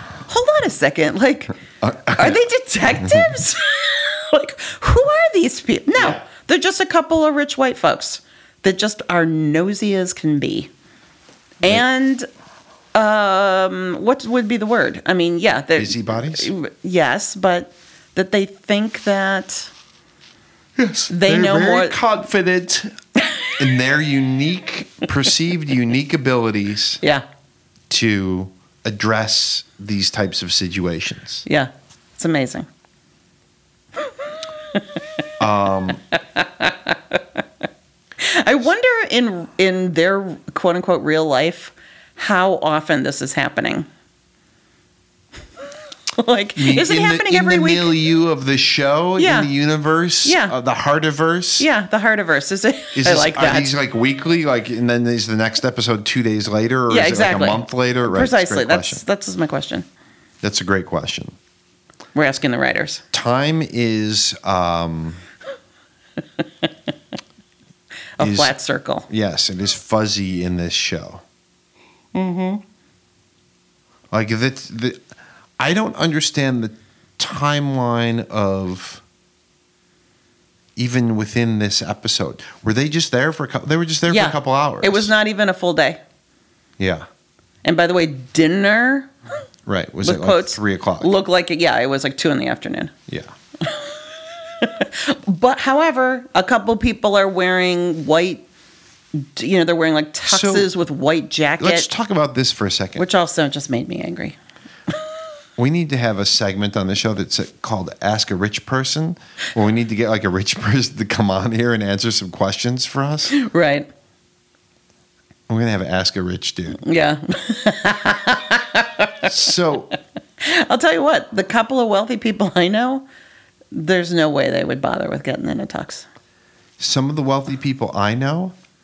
hold on a second like are they detectives like who are these people no Yeah. they're just a couple of rich white folks that just are nosy as can be and um what would be the word i mean yeah they're- Busybodies? yes but that they think that Yes. They know very more- confident in their unique, perceived unique abilities yeah to address these types of situations. yeah it's amazing Um, i wonder in in their quote unquote real life how often this is happening like is it in happening the, every in the week milieu of the show, Yeah. in the universe, Yeah. of the heartiverse? yeah the heartiverse is it Is i this, like are that these like weekly? Like, and then is the next episode two days later, or Yeah, is exactly. it like a month later? Right, it's a great precisely that's question. that's my question that's a great question. we're asking the writers Time is um, a Is- flat circle yes, it is fuzzy in this show. Mm-hmm. Like that, the, I don't understand the timeline of even within this episode. Were they just there for a couple? They were just there for a couple hours. It was not even a full day. Yeah, And by the way, dinner right. Was with it like quotes three o'clock? Looked like it. Yeah, it was like two in the afternoon. yeah. But however, a couple people are wearing white. You know, they're wearing like tuxes with white Let's jacket, talk about this for a second. which also just made me angry. we need to have a segment on the show that's called Ask a Rich Person, where we need to get like a rich person to come on here and answer some questions for us. We're Right. going to have Ask a Rich Dude. Yeah. So, I'll tell you what. The couple of wealthy people I know, there's no way they would bother with getting in a tux. some of the wealthy people I know